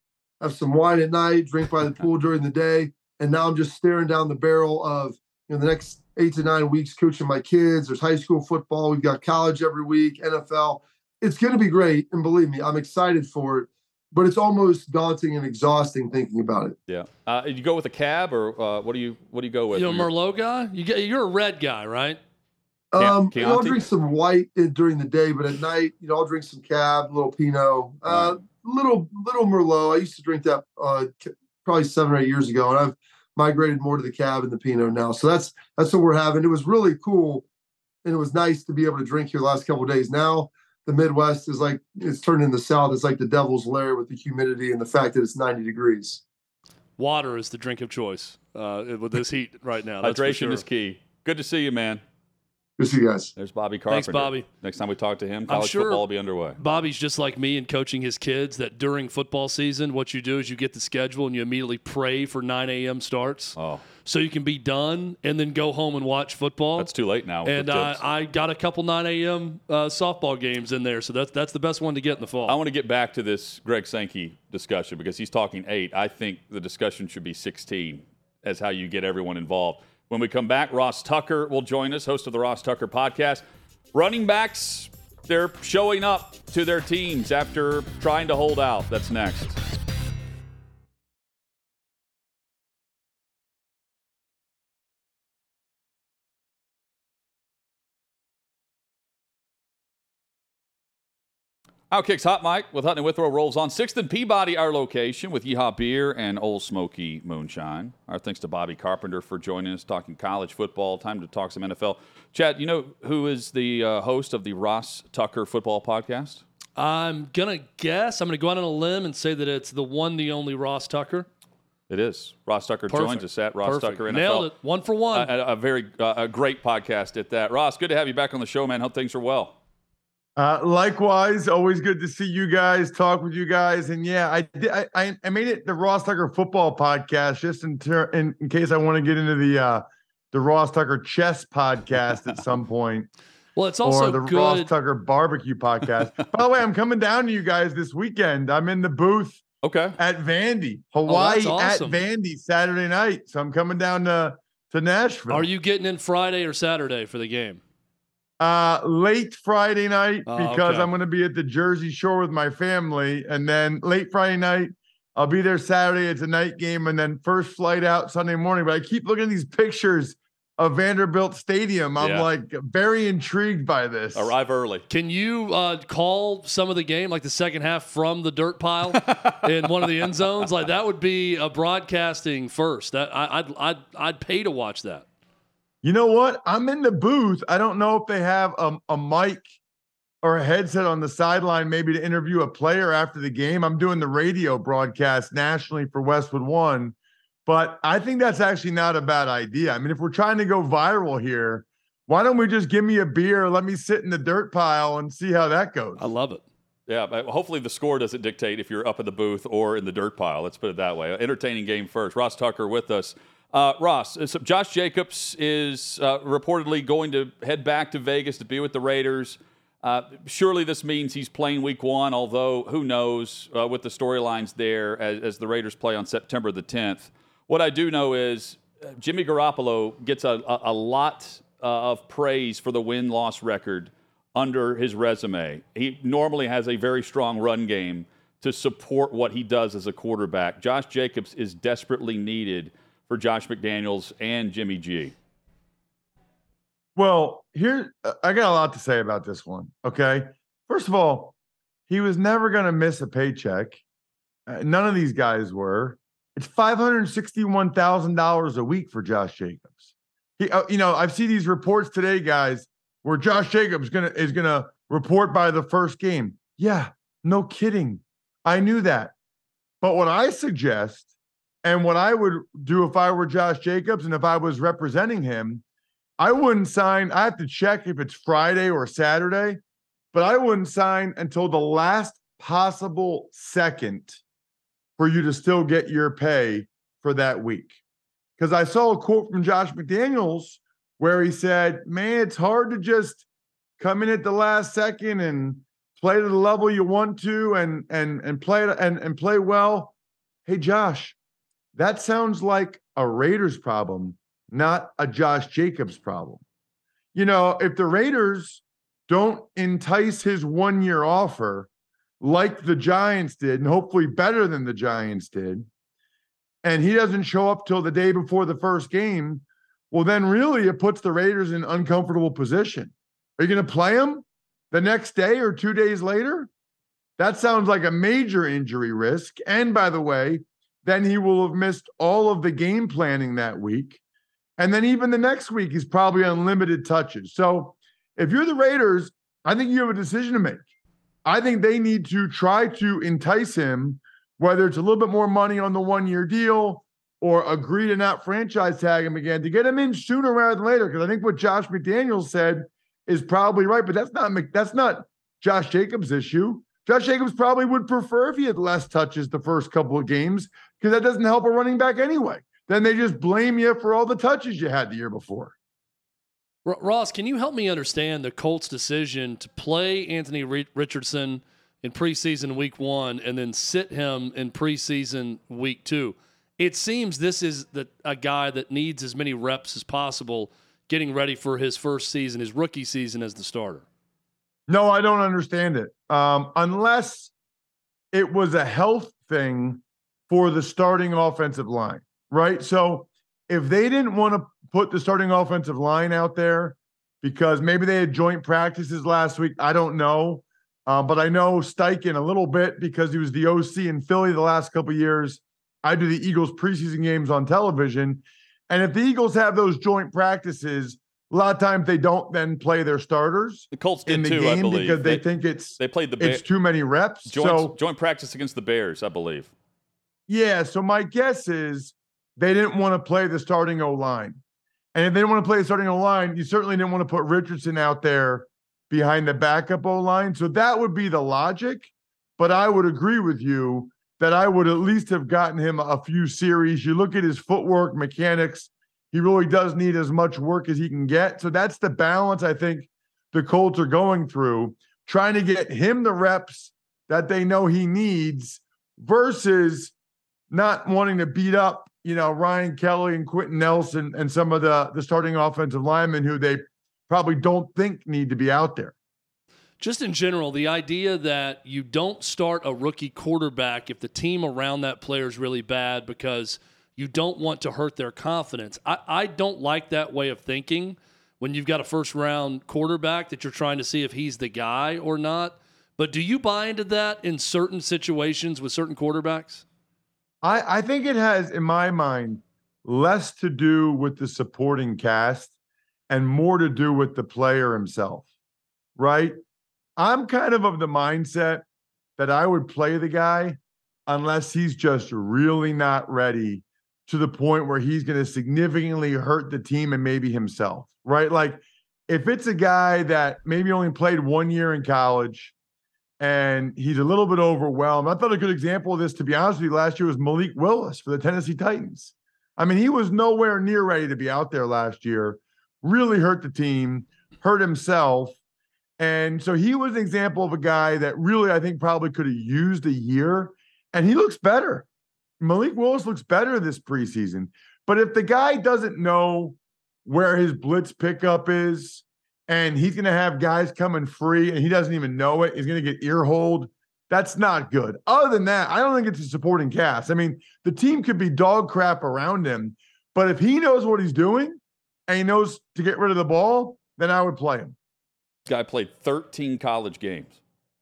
have some wine at night, drink by the pool during the day. And now I'm just staring down the barrel of you know, the next eight to nine weeks coaching my kids. There's high school football. We've got college every week, NFL. It's going to be great. And believe me, I'm excited for it, but it's almost daunting and exhausting thinking about it. Yeah. Uh, you go with a cab or uh, what do you, what do you go with? You know, Merlot guy? You get, you're a red guy, right? Um, you know, I'll drink some white during the day, but at night, you know, I'll drink some cab, a little Pinot, uh, little little Merlot. I used to drink that uh, probably seven or eight years ago, and I've migrated more to the cab and the Pinot now. So that's that's what we're having. It was really cool, and it was nice to be able to drink here the last couple days. Now the Midwest is like it's turned in the South. It's like the devil's lair with the humidity and the fact that it's 90 degrees. Water is the drink of choice uh, with this heat right now. Hydration sure. is key. Good to see you, man. Good to see you guys. There's Bobby Carpenter. Thanks, Bobby. Next time we talk to him, college sure football will be underway. Bobby's just like me in coaching his kids that during football season, what you do is you get the schedule and you immediately pray for 9 a.m. starts. Oh. So you can be done and then go home and watch football. That's too late now. And I, I, got a couple 9 a.m. Uh, softball games in there. So that's, that's the best one to get in the fall. I want to get back to this Greg Sankey discussion because he's talking eight. I think the discussion should be 16 as how you get everyone involved. When we come back, Ross Tucker will join us, host of the Ross Tucker podcast. Running backs, they're showing up to their teams after trying to hold out. That's next. Outkick's Hot Mic with Hutton and Withrow rolls on. 6th and Peabody, our location, with Yeehaw Beer and Ole Smoky Moonshine. Our thanks to Bobby Carpenter for joining us, talking college football. Time to talk some NFL. Chad, you know who is the uh, host of the Ross Tucker Football Podcast? I'm going to guess. I'm going to go out on a limb and say that it's the one, the only Ross Tucker. It is. Ross Tucker Perfect. joins us at Ross Perfect. Tucker NFL. Nailed it. One for one. A, a very uh, a great podcast at that. Ross, good to have you back on the show, man. Hope things are well. Uh, likewise, always good to see you guys, talk with you guys, and yeah, I did. I, I made it the Ross Tucker Football Podcast just in ter- in, in case I want to get into the uh, the Ross Tucker Chess Podcast at some point. Well, it's also or the good. Ross Tucker Barbecue Podcast. By the way, I'm coming down to you guys this weekend. I'm in the booth Okay. at Vandy, Hawaii Oh, awesome. at Vandy Saturday night. So I'm coming down to to Nashville. Are you getting in Friday or Saturday for the game? Uh, late Friday night Oh, because okay. I'm going to be at the Jersey Shore with my family, and then late Friday night I'll be there Saturday. It's a night game, and then first flight out Sunday morning. But I keep looking at these pictures of Vanderbilt Stadium. I'm Yeah. like very intrigued by this. Arrive early. Can you uh, call some of the game, like the second half, from the dirt pile in one of the end zones? Like that would be a broadcasting first. That I, I'd I'd I'd pay to watch that. You know what? I'm in the booth. I don't know if they have a, a mic or a headset on the sideline, maybe to interview a player after the game. I'm doing the radio broadcast nationally for Westwood One, but I think that's actually not a bad idea. I mean, if we're trying to go viral here, why don't we just give me a beer, let me sit in the dirt pile and see how that goes? I love it. Yeah, hopefully the score doesn't dictate if you're up in the booth or in the dirt pile. Let's put it that way. Entertaining game first. Ross Tucker with us. Uh, Ross, so Josh Jacobs is uh, reportedly going to head back to Vegas to be with the Raiders. Uh, surely this means he's playing week one, although who knows uh, with the storylines there as, as, the Raiders play on September the 10th. What I do know is uh, Jimmy Garoppolo gets a, a, a lot uh, of praise for the win loss record under his resume. He normally has a very strong run game to support what he does as a quarterback. Josh Jacobs is desperately needed for Josh McDaniels and Jimmy G. Well, here I got a lot to say about this one. Okay. First of all, he was never going to miss a paycheck. Uh, none of these guys were. It's $561,000 a week for Josh Jacobs. He, uh, you know, I've seen these reports today, guys, where Josh Jacobs gonna is gonna report by the first game. Yeah, no kidding. I knew that. But what I suggest, and what I would do if I were Josh Jacobs and if I was representing him, I wouldn't sign. I have to check if it's Friday or Saturday, but I wouldn't sign until the last possible second for you to still get your pay for that week. Because I saw a quote from Josh McDaniels where he said, Man, it's hard to just come in at the last second and play to the level you want to and and and play and, and play well. Hey Josh, that sounds like a Raiders problem not a Josh Jacobs problem. You know, if the Raiders don't entice his one year offer like the Giants did, and hopefully better than the Giants did, and he doesn't show up till the day before the first game, well, then really it puts the Raiders in uncomfortable position. Are you going to play him the next day or two days later? That sounds like a major injury risk. And by the way, then he will have missed all of the game planning that week. And then even the next week, he's probably unlimited touches. So if you're the Raiders, I think you have a decision to make. I think they need to try to entice him, whether it's a little bit more money on the one year deal or agree to not franchise tag him again to get him in sooner rather than later. Because I think what Josh McDaniels said is probably right, but that's not that's not Josh Jacobs' issue. Josh Jacobs probably would prefer if he had less touches the first couple of games because that doesn't help a running back anyway then they just blame you for all the touches you had the year before. Ross, can you help me understand the Colts' decision to play Anthony Richardson in preseason week one and then sit him in preseason week two? It seems this is the, a guy that needs as many reps as possible getting ready for his first season, his rookie season as the starter. No, I don't understand it. Um, unless it was a health thing for the starting offensive line right? So if they didn't want to put the starting offensive line out there because maybe they had joint practices last week, I don't know. Uh, but I know Steichen a little bit because he was the OC in Philly the last couple years. I do the Eagles preseason games on television. And if the Eagles have those joint practices, a lot of times they don't then play their starters. The Colts in the too, game because they, they, think it's they played the Bears. it's too many reps. Joint, so joint practice against the Bears, I believe. Yeah. So my guess is they didn't want to play the starting O line. And if they didn't want to play the starting O line, you certainly didn't want to put Richardson out there behind the backup O line. So that would be the logic. But I would agree with you that I would at least have gotten him a few series. You look at his footwork, mechanics, he really does need as much work as he can get. So that's the balance I think the Colts are going through, trying to get him the reps that they know he needs versus not wanting to beat up you know, Ryan Kelly and Quenton Nelson and some of the the starting offensive linemen who they probably don't think need to be out there. Just in general, the idea that you don't start a rookie quarterback if the team around that player is really bad because you don't want to hurt their confidence. I, I don't like that way of thinking when you've got a first round quarterback that you're trying to see if he's the guy or not. But do you buy into that in certain situations with certain quarterbacks? I, I think it has, in my mind, less to do with the supporting cast and more to do with the player himself, right? I'm kind of of the mindset that I would play the guy unless he's just really not ready to the point where he's going to significantly hurt the team and maybe himself, right? Like if it's a guy that maybe only played one year in college and he's a little bit overwhelmed. I thought a good example of this, to be honest with you, last year was Malik Willis for the Tennessee Titans. I mean, he was nowhere near ready to be out there last year, really hurt the team, hurt himself. And so he was an example of a guy that really, I think, probably could have used a year. And he looks better. Malik Willis looks better this preseason. But if the guy doesn't know where his blitz pickup is, and he's going to have guys coming free and he doesn't even know it, he's going to get ear hold. That's not good. Other than that, I don't think it's a supporting cast. I mean, the team could be dog crap around him, but if he knows what he's doing and he knows to get rid of the ball, then I would play him. This guy played 13 college games,